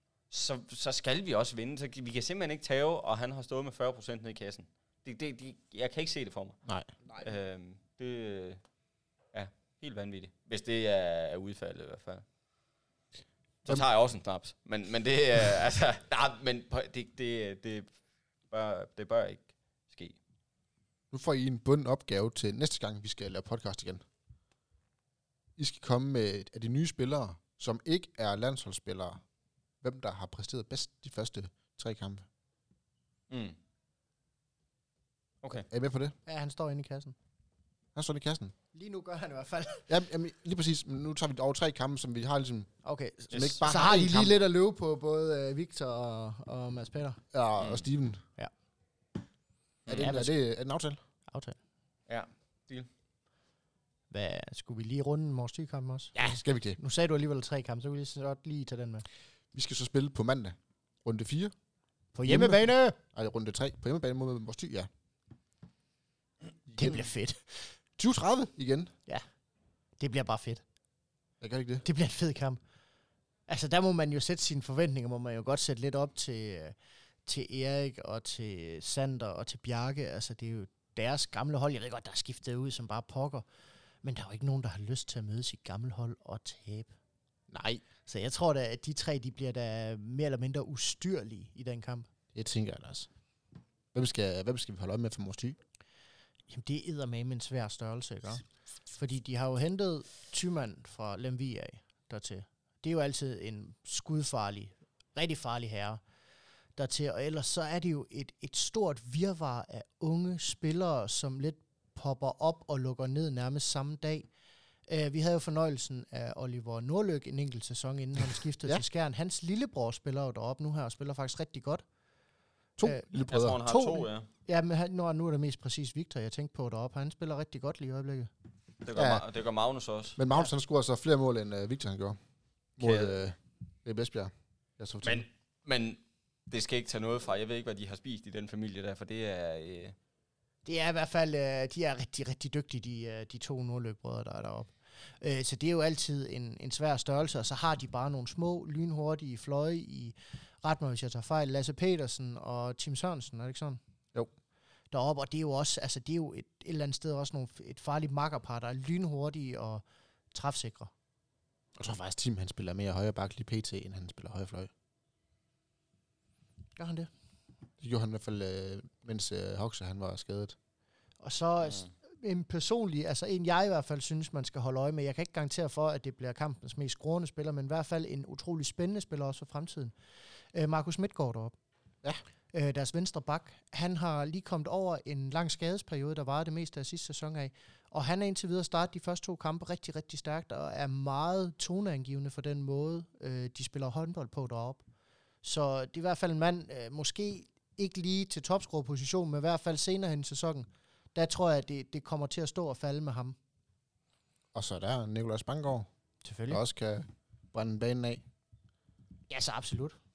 så, så skal vi også vinde. Så vi kan simpelthen ikke tage, og han har stået med 40% ned i kassen. Det, det, det, jeg kan ikke se det for mig. Nej. Øhm, det øh, er helt vanvittigt. Hvis det er, er udfaldet i hvert fald. Så Hvem- tager jeg også en snaps. Men, men det er, altså, nej, men på- det, det, det, bør, det bør ikke ske. Nu får I en bunden opgave til næste gang, vi skal lave podcast igen. I skal komme med af de nye spillere, som ikke er landsholdsspillere, hvem der har præsteret bedst de første tre kampe. Mm. Okay. Er I med på det? Ja, han står inde i kassen. Han står i kassen. Lige nu gør han i hvert fald. Jamen, jamen, lige præcis. Men nu tager vi over tre kampe, som vi har ligesom... Okay, Som Yes. ikke bare så har én de lige kamp. lidt at løbe på, både øh, Victor og, og Mads Peter. Og, Mm. og Steven. Ja. Er det, Ja, en, er, hvis- det, er det en aftale? Aftale. Ja, deal. Hvad, skulle vi lige runde Mors Thy-kampen også? Ja, skal vi det. Nu sagde du alligevel tre kampe, så kan vi lige så godt lige tage den med. Vi skal så spille på mandag. Runde 4. På Hjemme- hjemmebane! Ej, runde 3 på hjemmebane mod vores ty, ja. Det bliver fedt. 2030 igen. Det bliver bare fedt. Jeg gør ikke det. Det bliver en fed kamp. Altså, der må man jo sætte sine forventninger, må man jo godt sætte lidt op til, øh, til Erik og til Sander og til Bjarke. Altså, det er jo deres gamle hold. Jeg ved godt, der er skiftet ud som bare pokker. Men der er jo ikke nogen, der har lyst til at møde sit gamle hold og tabe. Nej. Så jeg tror da, at de tre, de bliver da mere eller mindre ustyrlige i den kamp. Det tænker jeg da også. Hvem skal, hvem skal vi holde øje med for vores ty? Jamen, det er med en svær størrelse, ikke? også? Fordi de har jo hentet Thyman fra Lemvig af dertil. Det er jo altid en skudfarlig, rigtig farlig herre dertil. Og ellers så er det jo et, et stort virvar af unge spillere, som lidt popper op og lukker ned nærmest samme dag. Uh, vi havde jo fornøjelsen af Oliver Nordløk en enkelt sæson, inden han skiftede Ja. ja. til Skjern. Hans lillebror spiller jo deroppe nu her, og spiller faktisk rigtig godt. To Øh, øh, lille Jeg tror, han brødre. har To. to, to ja. Ja, men han, nu er- nu er det mest præcis Victor, jeg tænkte på deroppe. Han spiller rigtig godt lige i øjeblikket. Det gør, Ja. ja. Ma- det gør Magnus også. Men Magnus, han scorede så flere mål, end uh, Victor han gjorde. Mod Kæde. uh, Rebe Esbjerg. Jeg så Men, men det skal ikke tage noget fra. Jeg ved ikke, hvad de har spist i den familie der, for det er... Øh, Det er i hvert fald, øh, de er rigtig, rigtig dygtige, de, øh, de to nordløbbrødre, der er deroppe. Øh, så det er jo altid en, en svær størrelse, og så har de bare nogle små, lynhurtige fløje i ret mig, hvis jeg tager fejl, Lasse Petersen og Tim Sørensen, er det ikke sådan? Jo. Deroppe, og det er jo også, altså det er jo et, et eller andet sted også nogle, et farligt makkerpar, der er lynhurtige og træfsikre. Jeg tror faktisk, Tim han spiller mere højre bak lige pt, end han spiller højre fløj. Gør han det? Det gjorde han i hvert fald, øh, mens øh, Hoxha, han var skadet. Og så mm. en personlig, altså en jeg i hvert fald synes, man skal holde øje med. Jeg kan ikke garantere for, at det bliver kampens mest scorende spiller, men i hvert fald en utrolig spændende spiller også for fremtiden. Øh, Markus Midtgaard deroppe. Ja. Øh, deres venstre bak. Han har lige kommet over en lang skadesperiode, der varede det meste af sidste sæson af. Og han er indtil videre startet de første to kampe rigtig, rigtig stærkt, og er meget toneangivende for den måde, øh, de spiller håndbold på deroppe. Så det er i hvert fald en mand, øh, måske ikke lige til topscore-position, men i hvert fald senere hen i sæsonen, der tror jeg, at det, det kommer til at stå og falde med ham. Og så er der Nikolaj Spangård, der Selvfølgelig. også kan brænde banen af. Ja, så absolut.